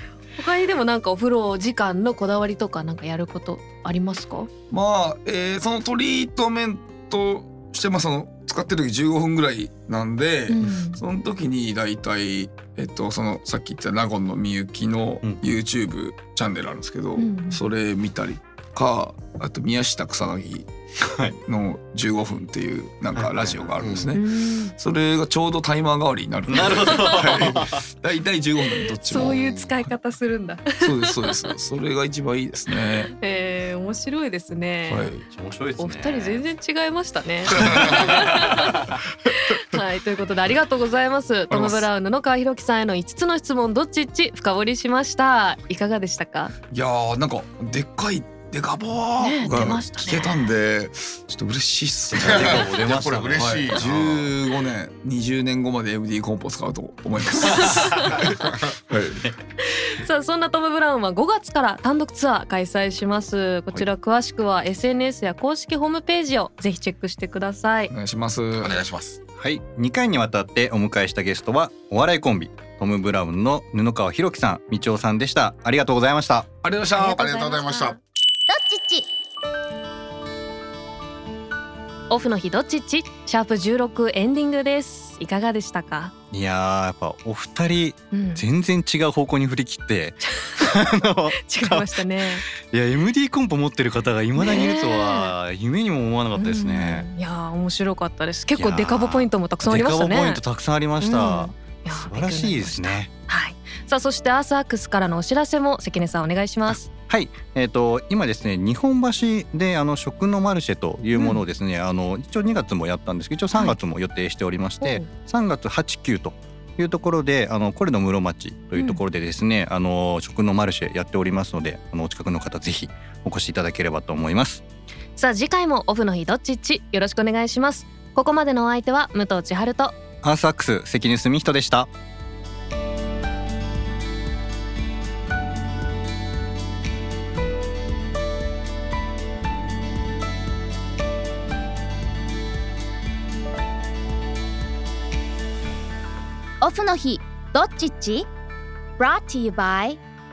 他にでもなんかお風呂時間のこだわりとかなんかやることありますか？まあ、えーそのトリートメントして、まあ、その使ってる時15分ぐらいなんで、うんその時に大体、えっと、そのさっき言った納言のみゆきのうん YouTube チャンネルあるんですけど、うんそれ見たりかあと宮下草薙はいの15分っていうなんかラジオがあるんですね。うんそれがちょうどタイマー代わりになるんでなるほどはい大体15分なんでどっちもそういう使い方する んだ。そうですそうですそれが一番いいですねえー、面白いですね。はい面白いですねお二人全然違いました ね。はいということでありがとうございます。トム・ブラウン布川博樹さんへの5つの質問どっちっち深掘りしました。いかがでしたか？いやーなんかでっかいデカボねーえが出ましたね聞けたんで、ちょっと嬉しいっすね。笑顔出いやましこれたね嬉しいな15年20年後まで MD コンポ使うと思います。はいさあそんなトム・ブラウンは5月から単独ツアー開催しますこちら詳しくは SNS や公式ホームページをぜひチェックしてくださいお願いします。お願いしますはい2回にわたってお迎えしたゲストはお笑いコンビトム・ブラウンの布川ひろきさん道夫さんでしたありがとうございましたありがとうございました。ありがとうございましたちっちオフの日どっちっちシャープ16エンディングですいかがでしたか、いやーやっぱお二人うん、違い全然違う方向に振り切って あのましたねいや MD コンポ持ってる方がいまだにいるとは夢にも思わなかったですね、うんいやー面白かったです結構デカボポイントもたくさんありましたねデカボポイントたくさんありました、いやー素晴らしいですねはい。さあそしてアースアックスからのお知らせも関根さんお願いしますはい、えー、と今ですね日本橋であの食のマルシェというものをですね、あの一応2月もやったんですけど一応3月も予定しておりまして、3月89というところであのコレド室町というところでですね、あの食のマルシェやっておりますのであのお近くの方ぜひお越しいただければと思います。さあ次回もオフの日どっちっちよろしくお願いしますここまでのお相手は武藤千春とアースアックス関根澄人でしたオフの日どっちっち brought to you by